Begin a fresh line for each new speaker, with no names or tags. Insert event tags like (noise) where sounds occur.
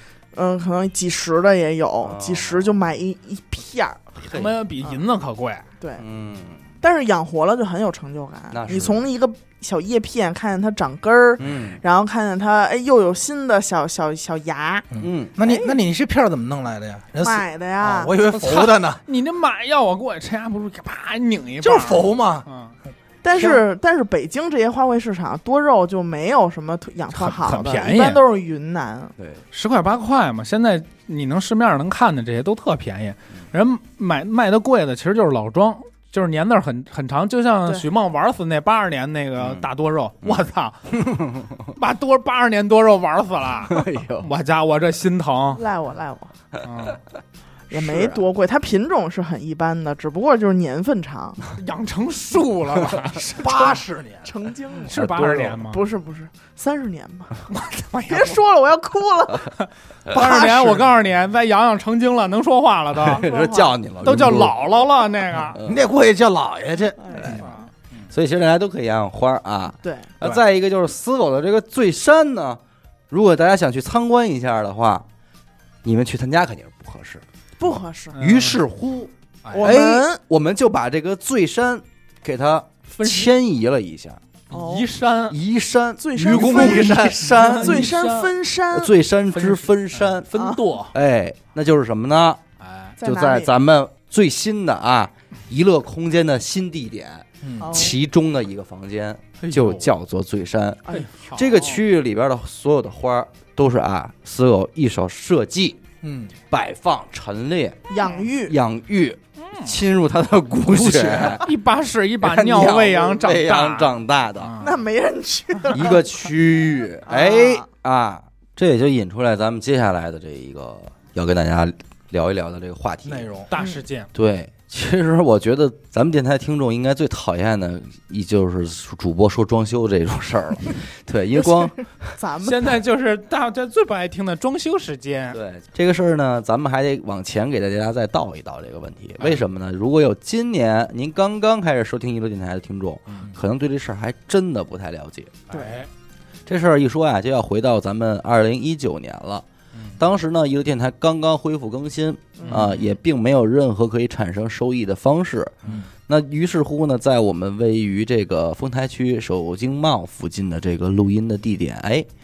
嗯，可能几十的也有
哦，
几十就买一一片儿，
他妈比银子可贵。
对。
嗯，
但是养活了就很有成就
那
感。
是
你从一个小叶片看见它长根儿，
嗯
然后看见它哎又有新的小小小芽，
嗯，
那你那你这片儿怎么弄来的呀？人死
买的呀
啊，，
哦
我以 (laughs) 为浮的呢，
你那买药我过去，呀，不是啪拧一半儿，
就是浮嘛，
嗯，
但是但是北京这些花卉市场多肉就没有什么特养特好
很
的，
便宜
一般都是云南。
对， (laughs)
十块八块嘛，现在你能市面上能看的这些都特便宜，人买卖的贵的其实就是老庄，就是年代很很长，就像
对
许梦玩死那八二年那个
嗯
大多肉，
嗯
我 (laughs) 操，把多八二年多肉玩死 (laughs) 了，
哎 (laughs) 呦，
我家我这心疼，
赖我赖我，
嗯，
也
啊
没多贵，它品种是很一般的，只不过就是年
(laughs)
份长，
养成树了吧？
(laughs) 八十 (laughs) 年，
成精了。
(laughs) 是八
多
二
肉
年吗？
不是不是，三十年
啊
吧！
哎 (laughs) 呀，
别说了，我要哭
(laughs)
了。
八二年，
80
我告诉你，再养养成精了，能说话了 (laughs) 都，
说叫你了，
都叫
林哥
姥姥了那个。
你得过去叫姥爷去，
哎
啊
所以其实大家都可以养养花儿啊。
对，
呃，
对
再一个就是死狗的这个醉山呢，如果大家想去参观一下的话，你们去他家肯定是不合适。
不合适。
嗯
于
嗯
是乎，
我
哎
们
我们就把这个醉山给它
分
迁移了一下，
哦
移山，
移山
醉
愚
山
公
分
移山山
醉
山
山分山
醉山之分山，
分
啊
哦
舵，
哎，那就是什么呢？
哎，
就
哪
在
里？
咱们最新的啊，娱乐空间的新地点，
嗯
哦哎
其中的一个房间就叫做醉山。
哎哎呦
这个区域里边的所有的花儿都是啊，所有一手设计、
嗯，
摆放、陈列、
养育
养育，侵入他的骨血， (laughs)
哎一把屎一嗯把
让
尿喂养长
哎 (laughs) 喂养
大，
长大的。
啊
那没人
(laughs)
去了，
一个区
(laughs)
域，哎啊，这也就引出来咱们接下来的这一个要跟大家聊一聊的这个话题
内。容
大事件，
对，其实我觉得咱们电台听众应该最讨厌的，一就是主播说装修这种事儿了。 (laughs) 对，因为光
咱
嗯
们
(laughs) 现在就是大家最不爱听的装修时间。
对这个事儿呢，咱们还得往前给大家再倒一倒这个问题。为什么呢？如果有今年您刚刚开始收听一路电台的听众，
嗯
可能对这事儿还真的不太了解。
对
哎
这事儿一说啊，就要回到咱们二零一九年了。
嗯
当时呢，一个电台刚刚恢复更新
嗯
啊、也并没有任何可以产生收益的方式。
嗯
那于是乎呢，在我们位于这个丰台区首经贸附近的这个录音的地点，哎，